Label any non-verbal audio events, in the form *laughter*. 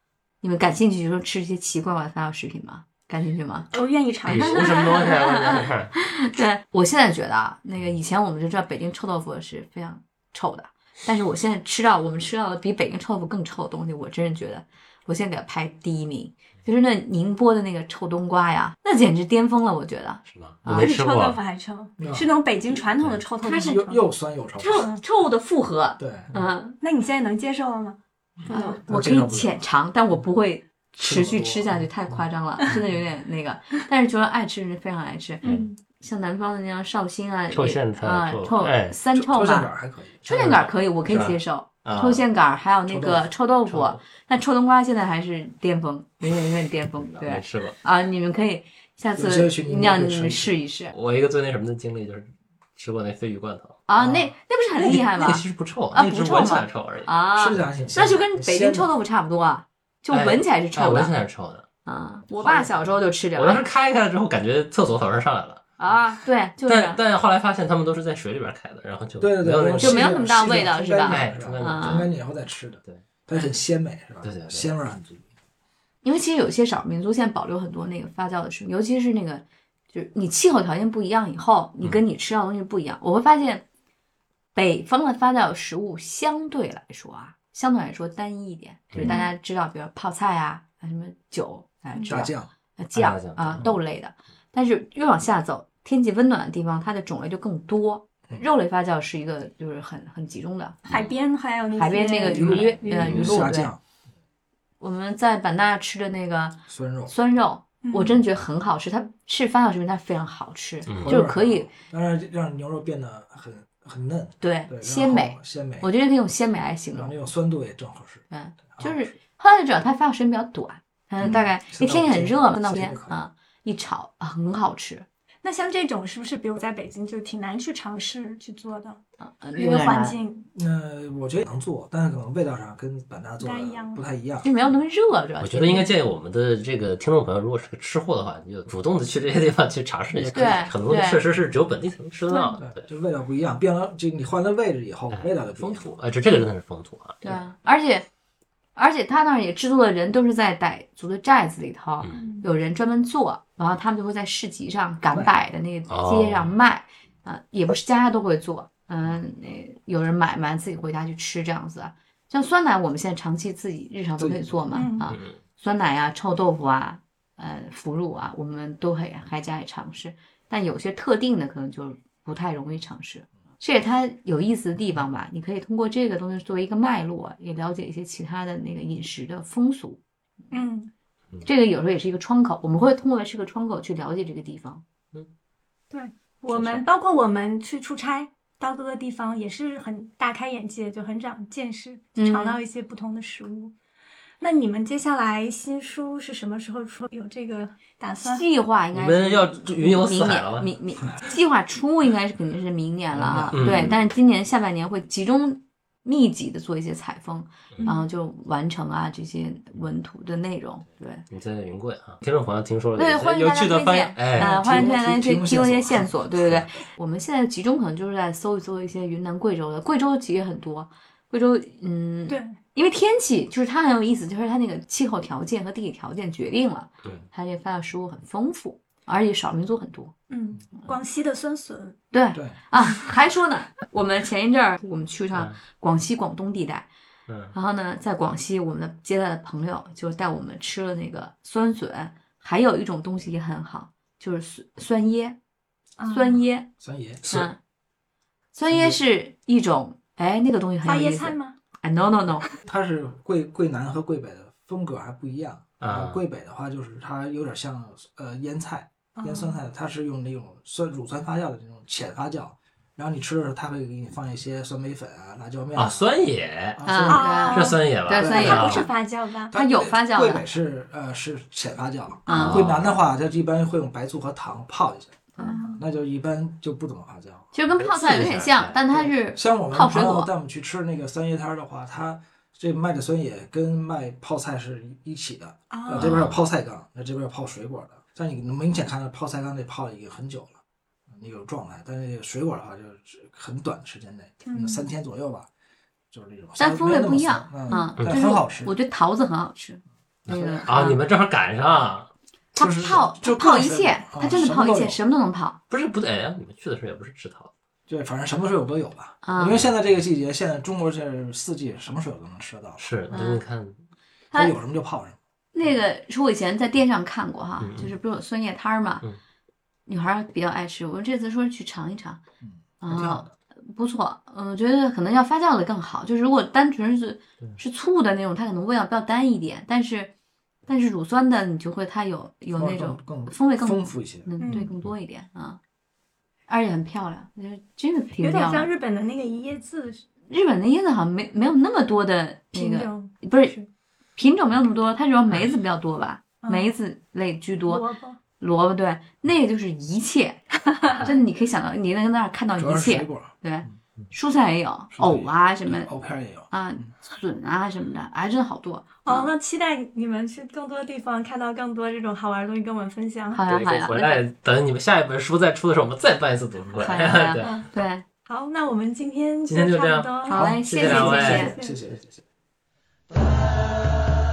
你们感兴趣就说吃一些奇怪怪的发酵食品吗？感兴趣吗？我愿意尝哎你试。是什么东西啊？ *laughs* 对我现在觉得啊，那个以前我们就知道北京臭豆腐是非常臭的，但是我现在吃到我们吃到的比北京臭豆腐更臭的东西，我真是觉得我现在给它排第一名，就是那宁波的那个臭冬瓜呀，那简直巅峰了，我觉得。是吗？我啊那没比吃臭豆过腐，还臭，嗯是那种北京传统的臭豆腐。它是又又酸又臭。臭臭的复合，对，嗯，那你现在能接受了吗？啊那我可这个以不浅行尝，但我不会持吃续那么多嗯吃下去，太夸张了，真的有点那个。但是觉得爱吃人非常爱吃，嗯，像南方的那样绍兴啊，臭也苋菜啊，臭臭哎三臭抽象杆吧，儿还可以，臭苋杆儿可以，我可以接受。啊臭苋杆儿还有那臭个臭豆臭腐，但臭冬瓜现在还是巅峰，永远永远巅峰。没对吃过。啊，你们可以下次有些去宁波让可以你吃们一试一试我一个最那什么的经历就是吃过那鲱鱼罐头，啊，啊那那不是很厉害吗 *laughs* 那？其实不臭，啊那只不是臭闻起吗来臭而已。啊，吃起来挺鲜那的。就跟北京臭豆豆腐差不多啊，就哎闻起来是哎，臭闻起的来是臭的。啊。我爸小时候就吃这我当时玩意开开了之后，感觉厕所反而上来了，啊，对，就是但但后来发现他们都是在水里边开的，然后就对对没有那对，种就没有那么大味道是吧哎冲冲干净干净，啊冲干净以后再吃的，对，它很鲜美是吧？对对对鲜味儿很足。因为其实有些少数民族现在保留很多那个发酵的食品，尤其是那个就是你气候条件不一样以后，你跟你吃到的东西不一样，我会发现北方的发酵食物相对来说啊，相对来说单一一点，就是大家知道，比如泡菜啊，啊什么酒，大家知炸道酱，啊酱酱啊嗯豆类的，但是越往下走，天气温暖的地方，它的种类就更多。肉类发酵是一个就是很很集中的，海边还有那些海边那个鱼露鱼鱼呃鱼露露虾对，酱、我们在版纳吃的那个酸肉，酸肉，嗯我真的觉得很好吃。它是发酵食品，它非常好吃，嗯就是可以当然让牛肉变得很很嫩，对对，鲜美，，鲜美，我觉得可以用鲜美来形然后容那。种酸度也正合适，嗯，啊就是后来就知道它发酵时间比较短，嗯，嗯大概因为天气很热嘛，三三到到五五天天啊，一炒啊很好吃。那像这种是不是比如在北京就挺难去尝试去做的？啊嗯因有为点环难境那我觉得能做，但是可能味道上跟版纳做不太一的样不太一样。就没有那么热，主要我是觉得应该建议我们的这个听众朋友，如果是个吃货的话，你就主动的去这些地方去尝试一下，对很多东西确实是只有本地才能吃得到嗯的，对，对，就是味道不一样，变了，就你换了位置以后哎，味道就不风一样土，哎，这这个真的是风土啊，对啊，而且而且他那儿也制作的人都是在傣族的寨子里头，嗯有人专门做，然后他们就会在市集上赶摆的那个哦街上卖，啊、也不是家家都会做，嗯，那有人买完自己回家去吃这样子。像酸奶，我们现在长期自己日常都可以做嘛，嗯啊，嗯酸奶啊、臭豆腐啊、呃、腐乳啊，我们都还还加以尝试，但有些特定的可能就不太容易尝试。这也它有意思的地方吧，你可以通过这个东西作为一个脉络，也了解一些其他的那个饮食的风俗。嗯，这个有时候也是一个窗口，我们会通过这个窗口去了解这个地方。对，我们包括我们去出差到各个地方也是很大开眼界，就很长见识，嗯尝到一些不同的食物。那你们接下来新书是什么时候出？有这个打算？计划应该你们要是云游明四海了吗年，明明计划出应该是肯定是明年了啊。嗯对，但是今年下半年会集中密集的做一些采风，嗯然后就完成啊这些文图的内容。对，你在云贵啊，听众朋友听说了对，有欢些迎有大家趣的推方向，，荐哎呃，，欢迎大家提去供提供一些线线索，对对对。我们现在集中可能就是在搜一搜一些云南、贵州的，贵州其实也很多。贵州，嗯，对，因为天气就是它很有意思，就是它那个气候条件和地理条件决定了，对，它这发酵食物很丰富，而且少民族很多。嗯，广西的酸笋，对对，啊，还说呢，我们前一阵儿我们去趟广西广东地带，嗯，然后呢，在广西我们接待的朋友就带我们吃了那个酸笋，还有一种东西也很好，就是酸酸椰，啊酸椰，三爷是嗯，酸椰是一种，哎，那个东西花很有椰意思菜。吗？哎，no no no，它是桂桂南和桂北的风格还不一样啊桂北的话就是它有点像呃腌菜、哦腌酸啊菜，它是用那种酸乳酸发酵的这种浅发酵，然后你吃的时候，它会给你放一些酸梅粉啊、辣椒面啊，酸野啊啊酸 *laughs* 啊是酸野吧？嗯对酸那野它啊不是发酵吧？它有发酵的桂北是呃是浅发酵，哦啊桂南的话，它一般会用白醋和糖泡一下，嗯那就一般就不怎么发酵。其实跟泡菜有点像，但它是像我们泡水朋友果带我们去吃那个三叶摊儿的话，它这卖的酸野跟卖泡菜是一起的，呃啊这，边有泡菜缸，那这边有泡水果的，但你能明显看到泡菜缸这泡已经很久了，那个状态，但是这个水果的话就是很短的时间内，嗯三天左右吧，就是那种。但风味不一样没有那么啊酸，嗯，就但是很好吃。我觉得桃子很好吃，那个啊，你们正好赶上，它就是泡就它泡各一式切啊，它真的泡一切，什什么都能泡。不是不对，哎你们去的时候也不是吃桃子，对，反正什么水果都有吧，啊因为现在这个季节，现在中国这四季什么水果都能吃得到，是，嗯你看，它它有什么就泡什么。那个是我以前在店上看过哈嗯嗯，就是不是有酸叶摊儿嘛嗯，女孩儿比较爱吃，我这次说去尝一尝，还嗯挺好啊的，不错，嗯，我觉得可能要发酵的更好。就是如果单纯是是醋的那种，它可能味道比较单一点，但是但是乳酸的你就会它有有那种更更风味更丰富一些。嗯，嗯对，更多一点啊，而且很漂亮，就是真的挺有点漂像亮。日本的那个一叶子日本的椰子好像没没有那么多的那品个，种，不是是品种没有那么多，它主要梅子比较多吧，嗯梅子类居多，萝卜，萝卜对，那个就是一切， *laughs* 真的你可以想到，你能在那儿看到主嗯要一是水切，果，对，蔬菜也有，蔬菜嗯藕啊什么藕片儿也有。啊，笋啊什么的，哎，真的好多，哦，那期待你们去更多地方看到更多这种好玩的东西，跟我们分享。好呀对，啊好呀，回来等你们下一本书再出的时候，我们再办一次读书会。好呀好呀 *laughs* 对，对，好，那我们今天今天就差不这样多好嘞，谢谢谢两位谢。谢谢谢谢。